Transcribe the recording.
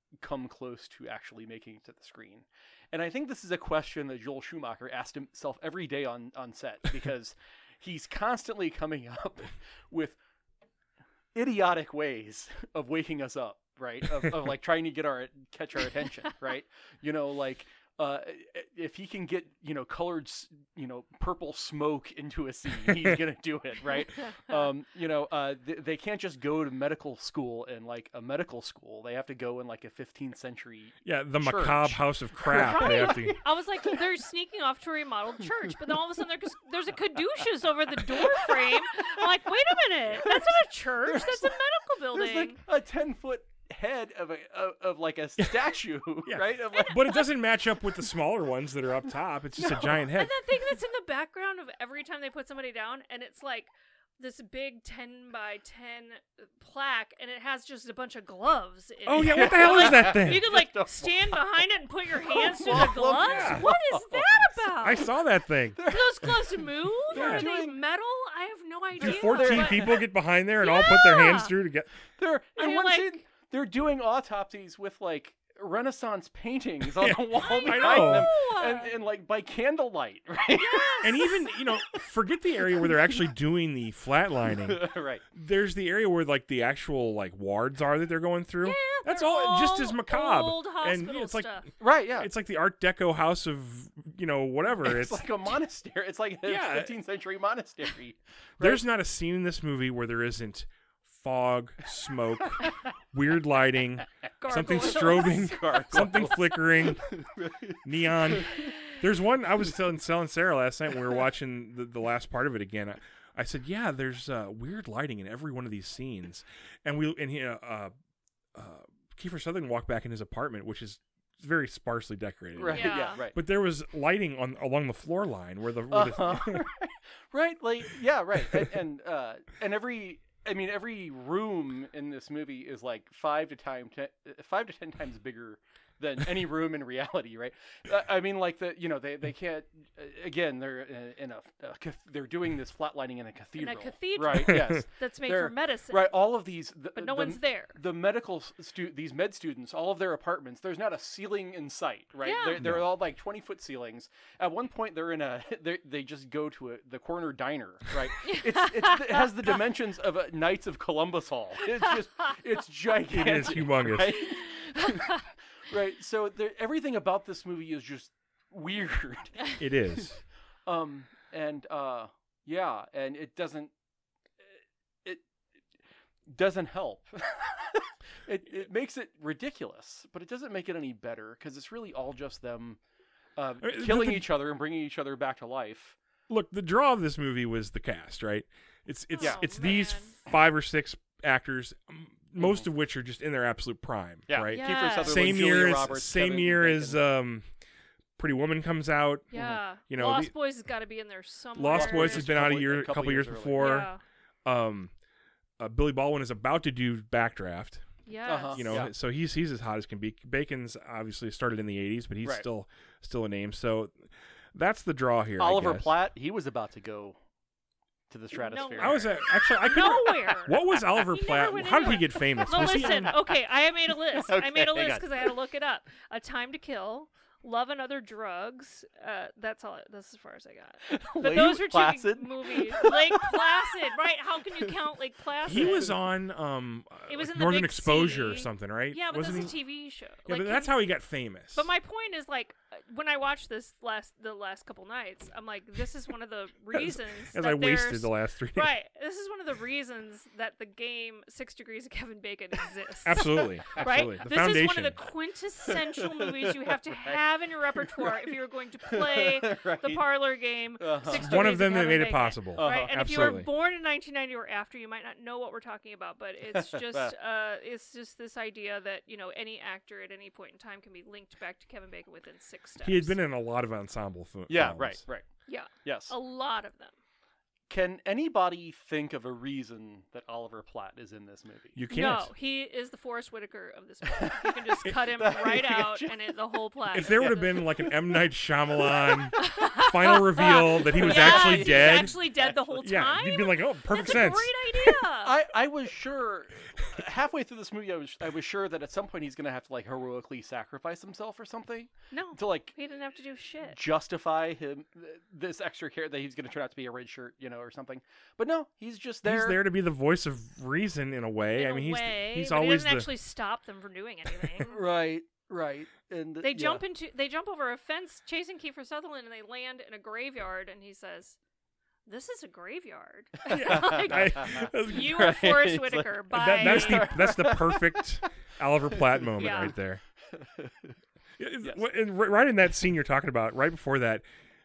come close to actually making it to the screen? And I think this is a question that Joel Schumacher asked himself every day on on set because he's constantly coming up with idiotic ways of waking us up right of, of like trying to get our catch our attention right you know like uh, if he can get you know colored s- you know purple smoke into a scene he's gonna do it right um, you know uh, th- they can't just go to medical school and like a medical school they have to go in like a 15th century Yeah, the Church. macabre house of crap. They have to. I was like, they're sneaking off to a remodeled church, but then all of a sudden there- there's a caduceus over the door frame. I'm like, wait a minute, that's not a church, that's a medical there's building. like a 10 foot head of a of, of like a statue Yeah. right of like But it doesn't match up with the smaller ones that are up top. It's just a giant and head. that thing that's in the background of every time they put somebody down, and it's like this big 10 by 10 plaque, and it has just a bunch of gloves. In Oh it. yeah, what the hell is that You thing? could like Just a stand behind it and put your hands through wall the of gloves. gloves. What is that about? I saw that thing. Do those gloves move? They're Are they doing- metal? I have no Do idea. 14 But- people get behind there and all put their hands Yeah. through to get? They're I in mean, one like- scene, they're doing autopsies with like Renaissance paintings on the wall behind know. them, and, and like by candlelight, right? And even you know, forget the area where they're actually doing the flatlining. right. There's the area where like the actual like wards are that they're going through. Yeah, That's they're all, just as all macabre. Old and hospital it's like stuff. Right. Yeah. it's like the Art Deco house of you know whatever. It's It's, like a monastery. It's like a Yeah. 15th century monastery. there's not a scene in this movie where there isn't fog, smoke, weird lighting, something Gargoyles. strobing, Gargoyles. something flickering, neon. There's one I was telling, telling Sarah last night when we were watching the, the last part of it again. I, I said, "Yeah, there's uh, weird lighting in every one of these scenes," and we and he, uh, uh, Kiefer Sutherland walked back in his apartment, which is very sparsely decorated. Right. Yeah. Yeah. right. But there was lighting on along the floor line where the, where the Uh-huh. right. Like. Yeah. Right. And and, uh, and every. I mean, every room in this movie is like five to time ten, five to ten times bigger than any room in reality, right? Uh, I mean, like the you know they, they can't uh, again they're uh, in a, a cath- they're doing this flatlining in a cathedral, cathedral. right? Yes, That's made They're- for medicine. right. All of these, the, uh, But no the- one's there. The medical stu- these med students, all of their apartments, there's not a ceiling in sight, right? Yeah. They're, they're all like twenty foot ceilings. At one point, they're in a they they just go to a, the corner diner, right? it's, it's it has the dimensions of a Knights of Columbus Hall. It's just it's gigantic. humongous. Right? right. So there, everything about this movie is just weird. it is. Um, and uh, yeah, and it doesn't it, it doesn't help. it it makes it ridiculous, but it doesn't make it any better because it's really all just them uh, I mean, the- killing the- each other and bringing each other back to life. Look, the draw of this movie was the cast, right? It's it's Yeah. it's Oh, these man. five or six actors, m- most of which are just in their absolute prime, Mm-hmm. Yeah, right? Yeah. Kiefer Sutherland, Same Julia year as Roberts, same Kevin year as Bacon. um, Pretty Woman comes out. Yeah. You know, Lost the- Boys has got to be in there somewhere. Lost Boys Boys has was been out a couple- year, a couple years, earlier. before. Oh Yeah. Um, uh, Billy Baldwin is about to do Backdraft. Yes. you know Yeah. so he's he's as hot as can be bacon's obviously started in the 80s but he's Right. still still a name so that's the draw here I Oliver guess. Platt, he was about to go to the stratosphere. i was at, actually i couldn't Nowhere. what was oliver He never platt went how did into he it. get famous No, Was he- listen. Okay, I made a list. I made Okay, a hang list on. because I had to look it up. A Time to Kill, Love and Other Drugs. Uh, that's all. That's as far as I got. But Lake those are Placid. two movies. Lake Placid, right? How can you count Lake Placid? He was on um It uh, was like in the Northern Big Exposure or Sea. something, right? Yeah, but Wasn't that's he? a TV show. Yeah, Like, but that's can- how he got famous. But my point is like uh, when I watched this last the last couple nights, I'm like, this is one of the reasons as that I there's- wasted the last three days. Right. This is one of the reasons that the game Six Degrees of Kevin Bacon exists. Absolutely, Right? absolutely. The this foundation. is one of the quintessential movies you have to have in your repertoire if you're going to play the parlor game. Uh-huh. Six One of Degrees them that Kevin made it Bacon. possible. Uh, Right, Uh-huh. and if you Absolutely. were born in 1990 or after, you might not know what we're talking about. But it's just, uh, it's just this idea that you know any actor at any point in time can be linked back to Kevin Bacon within six steps. He had been in a lot of ensemble fo- Yeah, films. right, right. yeah, Yes. a lot of them. Can anybody think of a reason that Oliver Platt is in this movie? You can't. No, he is the Forrest Whitaker of this movie. You can just cut him right out, and it, the whole plot. If there would have been like an M Night Shyamalan final reveal that he was Yeah, actually he's dead, actually dead the whole yeah, time. you'd be like, oh, perfect That's sense. a great idea. I, I was sure halfway through this movie I was I was sure that at some point he's gonna have to like heroically sacrifice himself or something no, to like he didn't have to do shit. justify him th- this extra care that he's gonna turn out to be a red shirt you know or something but no he's just there, He's there to be the voice of reason in a way. In I mean, a he's way, he's but he always doesn't the actually stop them from doing anything. right right and They jump into they jump over a fence chasing Kiefer Sutherland and they land in a graveyard and he says, "This is a graveyard." Like, I- you are Right, Forrest it's like- Whitaker. by that, that's the that's the perfect Oliver Platt moment Yeah. right there. Yeah, it's- Yes. wh- and ri- right in that scene you're talking about, right before that,